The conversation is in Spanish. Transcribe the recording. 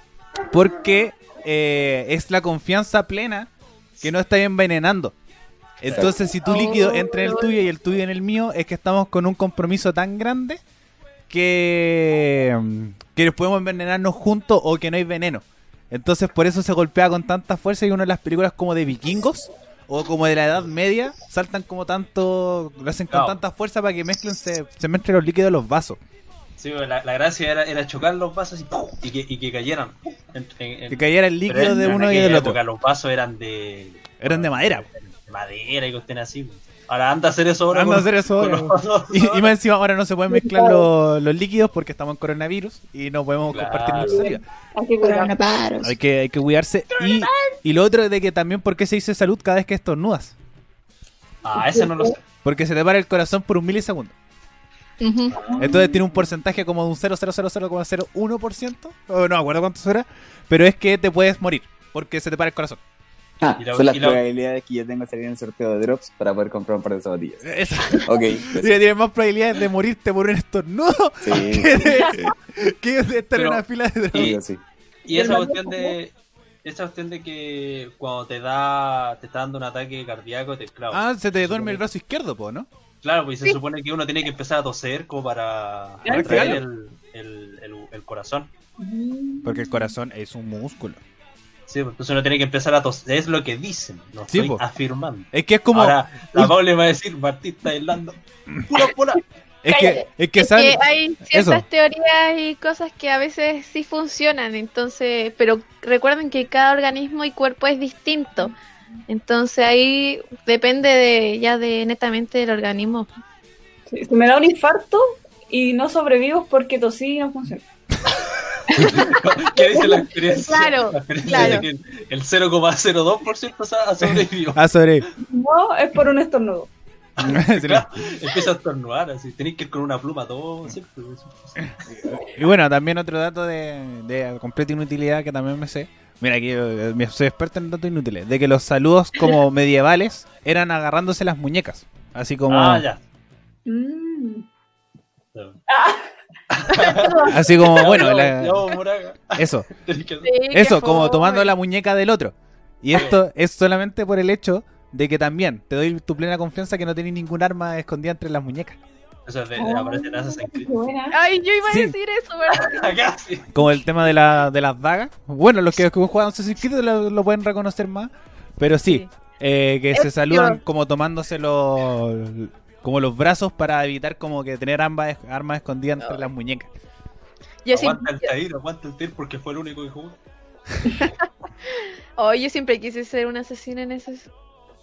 porque eh, es la confianza plena que no está envenenando. Entonces, si tu líquido entre en el tuyo y el tuyo en el mío, es que estamos con un compromiso tan grande que, que podemos envenenarnos juntos o que no hay veneno. Entonces, por eso se golpea con tanta fuerza y una de las películas como de vikingos o como de la Edad Media saltan como tanto, lo hacen con Claro. tanta fuerza para que mezclen, se, se mezclen los líquidos de los vasos. Sí, pero la, la gracia era, era chocar los vasos y, ¡pum! y, que, y que cayeran. En- en- en- Que cayera el pero líquido en- de en uno y aquella del otro. época los vasos eran de. Eran de madera. de madera y cuestiones así. po. Ahora anda a hacer eso ahora. Anda con- a hacer eso con ahora, los po. vasos. Y, y más encima ahora no se pueden mezclar los, los líquidos porque estamos en coronavirus y no podemos Claro. compartir mucha saliva. Hay que cuidar. Hay que, hay que cuidarse. Y, y lo otro de que también, ¿por qué se dice salud cada vez que estornudas? Ah, ese no lo sé. Porque se te para el corazón por un milisegundo. Ujú. Entonces tiene un porcentaje como de un 0,000,01%. O no me acuerdo cuánto será. Pero es que te puedes morir porque se te para el corazón. Ah, Y la- son las y la- probabilidades que yo tengo de salir en el sorteo de Drops para poder comprar un par de zapatillas. Eso. Ok. Mira, Tienes más probabilidades de morirte por un estornudo Sí, que de, que de estar Pero- en una fila de sí, sí. Y esa cuestión de. Esa cuestión de que cuando te da. Te está dando un ataque cardíaco, te claro. Ah, se te duerme el brazo izquierdo, po, ¿no? Claro, pues se supone que uno tiene que empezar a toser como para Claro, atraer claro. el, el, el- el corazón. Porque el corazón es un músculo. Sí, pues, entonces uno tiene que empezar a toser. Es lo que dicen, no Sí, estoy po. afirmando. Es que es como. Ahora, la Uy. Pauli va a decir, Martín está aislando. Pura, pura. es que, es que Es sale- que hay ciertas eso. teorías y cosas que a veces sí funcionan, entonces, pero recuerden que cada organismo y cuerpo es distinto. Entonces ahí depende de ya de netamente del organismo. Si me da un infarto y no sobrevivo porque tosí y no funciona. ¿Qué dice la experiencia? Claro, La experiencia de claro. que El 0,02% ha sobrevivido. Ah, sobre. No, es por un estornudo. Se le- Claro, empieza a estornudar, así. Tenéis que ir con una pluma todo. pues, siempre, siempre. y bueno, también otro dato de, de completa inutilidad que también me sé. Mira, aquí yo, me- soy experto en datos inútiles. De que los saludos como medievales eran agarrándose las muñecas. Así como, Ah, ya. Mm. así como Ah, bueno, Ya, la- ya, Moraga. eso. Tenés que hacer- Eso, como tomando la muñeca del otro. Y Sí. esto es solamente por el hecho de que también te doy tu plena confianza que no tenés ningún arma escondida entre las muñecas. Eso es de, Oh. de la pared de NASA San Qué Cristo. buena. Ay, yo iba a Sí. decir eso, ¿verdad? Acá sí. Como el tema de, la, de las dagas. Bueno, los que, que juegan Assassin's Creed lo, lo pueden reconocer más. Pero sí, Sí. eh, que se Es saludan peor. como tomándose los, como los brazos para evitar como que tener ambas armas escondidas entre las muñecas. Yo aguanta siempre, el Tair, aguanta el Tair porque fue el único que jugó. oh, yo siempre quise ser una asesina en ese